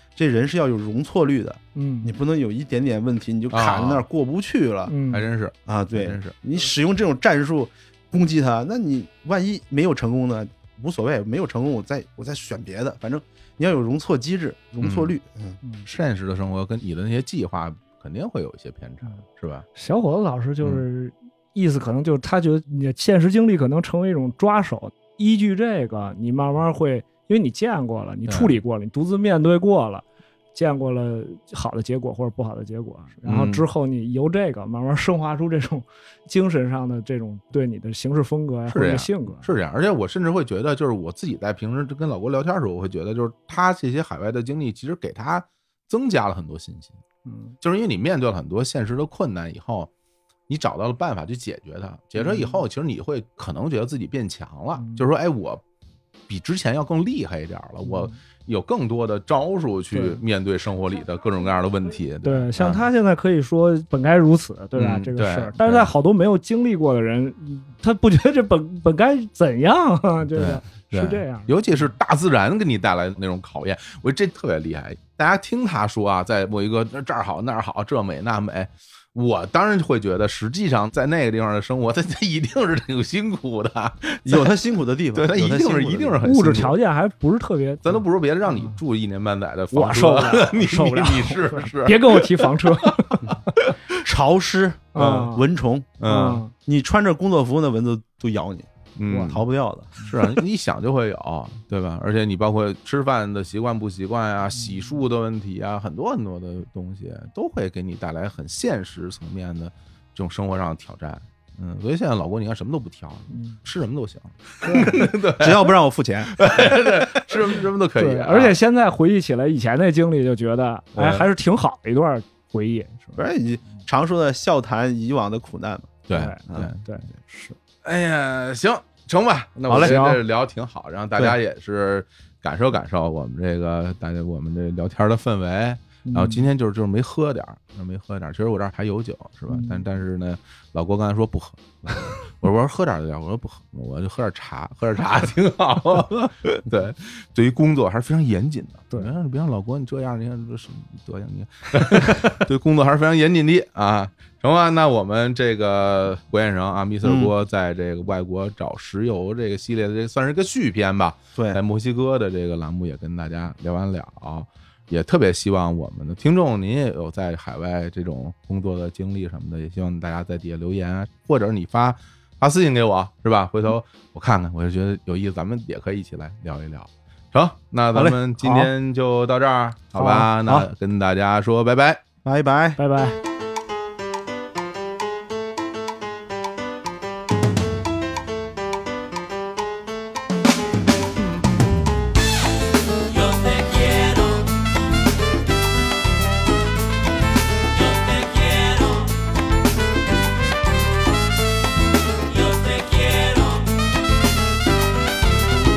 这人是要有容错率的，嗯，你不能有一点点问题你就卡在那啊儿过不去了嗯还真是，啊！对还，真是，你使用这种战术攻击他，那你万一没有成功呢？无所谓，没有成功，我再我再选别的，反正你要有容错机制、容错率。嗯，嗯现实的生活跟你的那些计划肯定会有一些偏差，是吧？小伙子老师嗯就是意思，可能就是他觉得你的现实经历可能成为一种抓手，依据这个，你慢慢会，因为你见过了，你对处理过了，你独自面对过了，见过了好的结果或者不好的结果，然后嗯之后你由这个慢慢升华出这种精神上的这种对你的行事风格呀是或这者样性格，是这样，而且我甚至会觉得，就是我自己在平时跟老郭聊天的时候，我会觉得，就是他这些海外的经历，其实给他增加了很多信心。嗯就是因为你面对了很多现实的困难以后，你找到了办法去解决它。解决以后，其实你会可能觉得自己变强了，嗯就是说，哎，我比之前要更厉害一点了，我有更多的招数去嗯对面对生活里的各种各样的问题。吧对，像啊他现在可以说本该如此，对吧？嗯这个事儿对，但对是在好多没有经历过的人，他不觉得这本本该怎样啊？这对 个对是这样尤其是大自然给你带来的那种考验，我觉得这特别厉害。大家听他说啊，在墨西哥那这儿好那儿好，这美那美，我当然会觉得，实际上在那个地方的生活，他他一定是挺辛苦的， 有他辛苦的地方，对他有一定辛苦是的一地定方是很物质辛苦条件还不是特别，咱都不如别让你住一年半载的房嗯我车受不 ，了你受不了，你你是受不了 是别跟我提 房车潮湿呃啊蚊虫，嗯，你穿着工作服，那蚊子都咬你，嗯，逃不掉的。是啊，你一想就会有，对吧？而且你包括吃饭的习惯不习惯啊，洗漱的问题啊，很多很多的东西都会给你带来很现实层面的这种生活上的挑战。嗯，所以现在老郭，你看什么都不挑，嗯吃什么 都行， 只要不让我付钱， 吃什么什么都可以对啊、而且现在回忆起来以前那经历，就觉得哎，嗯还是挺好的一段回忆，是吧？不是你常说的笑谈以往的苦难嘛。对嗯对，对对，是哎呀，行成吧，那好我嘞们这行聊挺好，让大家也是感受感受我们这个大家我们这聊天的氛围。然后嗯今天就是就是没喝点儿，没喝点儿。其实我这儿还有酒，是吧嗯？但但是呢，老郭刚才说不喝，我说我说喝点儿就点儿，我说不喝，我就喝点儿茶，喝点儿茶 挺好。对，对于工作还是非常严谨的。对别让别让老郭你这样，你看这什么德行？你看， 对工作还是非常严谨的啊。成吧，那我们这个郭先生啊，Mr. 嗯郭在这个外国找石油这个系列的这算是个续篇吧，对在，墨西哥的这个栏目也跟大家聊完了，也特别希望我们的听众，您也有在海外这种工作的经历什么的，也希望大家在底下留言，啊或者你发发私信给我，是吧？回嗯头我看看，我就觉得有意思，咱们也可以一起来聊一聊。成，那咱好嘞们今天就到这儿，好吧？好那跟大家说拜拜。拜拜。嗯拜拜。